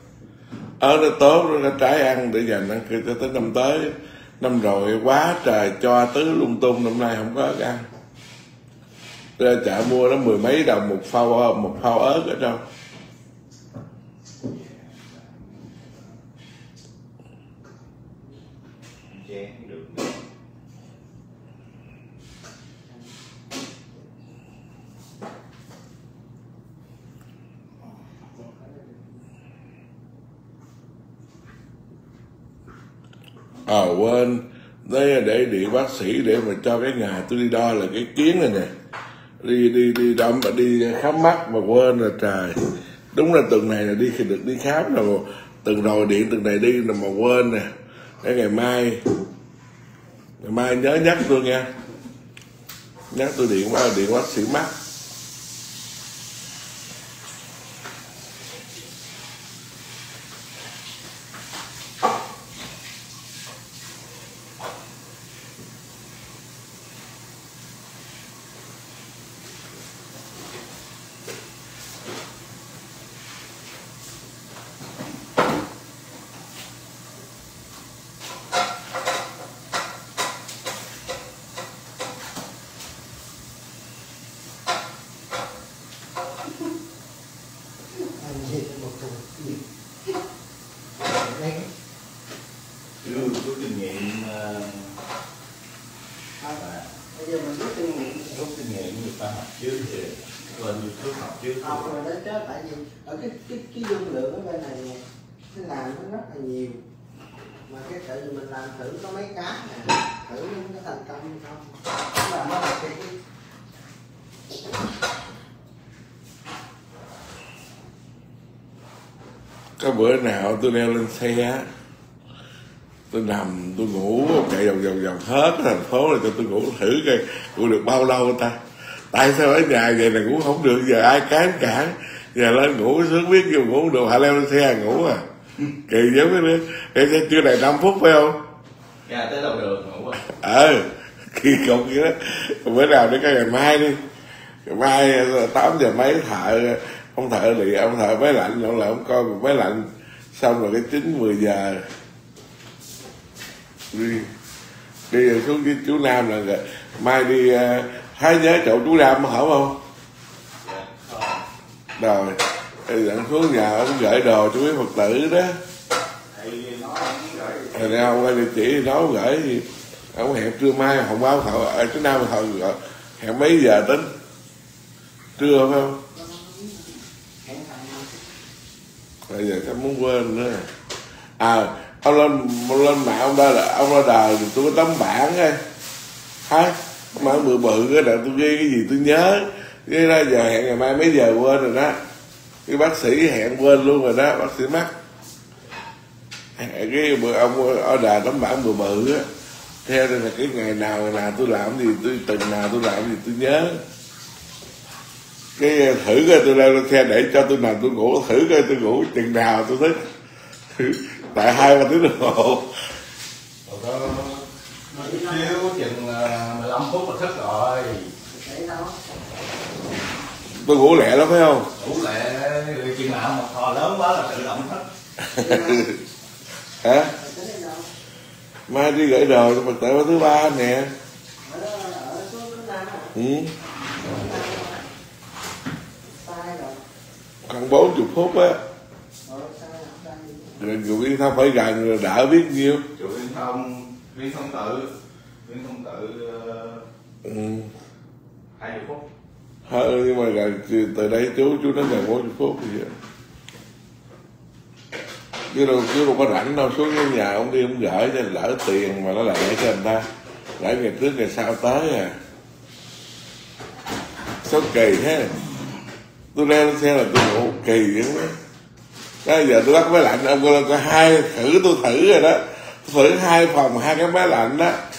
Ớt nó tốt nó trái ăn để dành ăn cho tới năm tới. Năm rồi quá trời cho tứ lung tung, năm nay không có ớt ăn. Ra chợ mua nó mười mấy đồng, một phao một phao ớt ở trong ờ quên. Đây để điện bác sĩ để mà cho cái ngày tôi đi đo là cái kiến này nè. Đi đi đi đâm đi khám mắt mà quên là trời. Đúng là tuần này là đi được đi khám rồi. Tuần rồi điện, tuần này đi là mà quên nè. Để ngày mai ngày mai nhớ nhắc tôi nha. Nhắc tôi điện qua, điện bác sĩ mắt anh gì một tuần đấy chưa có kinh nghiệm ờ, và bây giờ mình rút kinh nghiệm rút kinh nghiệm người ta học trước thì lên youtube học trước học rồi đó chứ tại vì ở cái cái cái dung lượng ở bên này nè nó làm nó rất là nhiều mà cái tự mình làm thử có mấy cái nè thử nó có thành công hay không nó là nó là cái cái có bữa nào tôi leo lên xe tôi nằm tôi ngủ chạy vòng vòng vòng hết cái thành phố này cho tôi ngủ thử coi ngủ được bao lâu ta. Tại sao ở nhà vậy là ngủ không được giờ ai cán cản? Giờ lên ngủ sướng biết kêu ngủ được họ leo lên xe ngủ à? Kỳ giống cái nữa em sẽ chưa đầy 5 phút phải không? Ra tới đâu được ngủ à? Ờ kỳ cục vậy đó. Bữa nào để coi ngày mai đi. Ngày mai tám giờ mấy thợ ông thợ lì ông thợ máy lạnh ông là ông coi một máy lạnh xong rồi cái chín mười giờ. Đi đi xuống với chú Nam là rồi, mai đi uh, hái nhớ chỗ chú Nam hả không? Dạ rồi thì dẫn xuống nhà ông gửi đồ cho quý Phật tử đó. Thầy nói ông quay địa chỉ nói ông gửi thì ông hẹn trưa mai không báo thợ ở chú Nam thợ hẹn mấy giờ tính? Trưa phải không hẹn thằng bây giờ chắc muốn quên nữa. À ông lên ông lên mạng ông đó là, ông ra đời thì tôi có tấm bản ấy hả? Mà bự bự cái đợt tôi ghi cái gì tôi nhớ. Cái ra giờ hẹn ngày mai mấy giờ quên rồi đó. Cái bác sĩ hẹn quên luôn rồi đó, bác sĩ mắt hẹn cái bữa ông ở đà tấm bản bự bự á. Theo đây là cái ngày nào ngày nào tôi làm gì, tôi, từng nào tôi làm gì tôi nhớ cái thử coi tôi leo lên xe để cho tôi nằm tôi ngủ thử coi tôi ngủ chừng nào tôi thức tại hai ba tiếng đồng hồ. Rồi có một chút xíu chừng 15 phút là thức rồi. Tôi ngủ lẹ lắm phải không? Ngủ lẹ rồi chừng nào một thò lớn quá là tự động thức. Hả? Mai đi gửi đồ cho phật tử thứ ba nè. À ừ. sai rồi khoảng bốn chục phút á. Rồi dù biết sao phải gần rồi đỡ biết nhiêu. Chủ liên thông viên thông tự viên thông tự ờ, ừ. 20 phút. Hơn, nhưng mà gần từ đây chú chú nói gần bốn chục phút thì vậy. Chứ đâu chú đâu có rảnh đâu xuống cái nhà ông đi ông gửi cho lỡ tiền mà nó lại cho người ta. Gửi ngày trước ngày sau tới à. Số kỳ thế tôi leo lên xe là tôi ngủ kỳ lắm đó bây giờ tôi bắt máy lạnh ông coi có hai thử tôi thử rồi đó. Tôi thử hai phòng hai cái máy lạnh đó.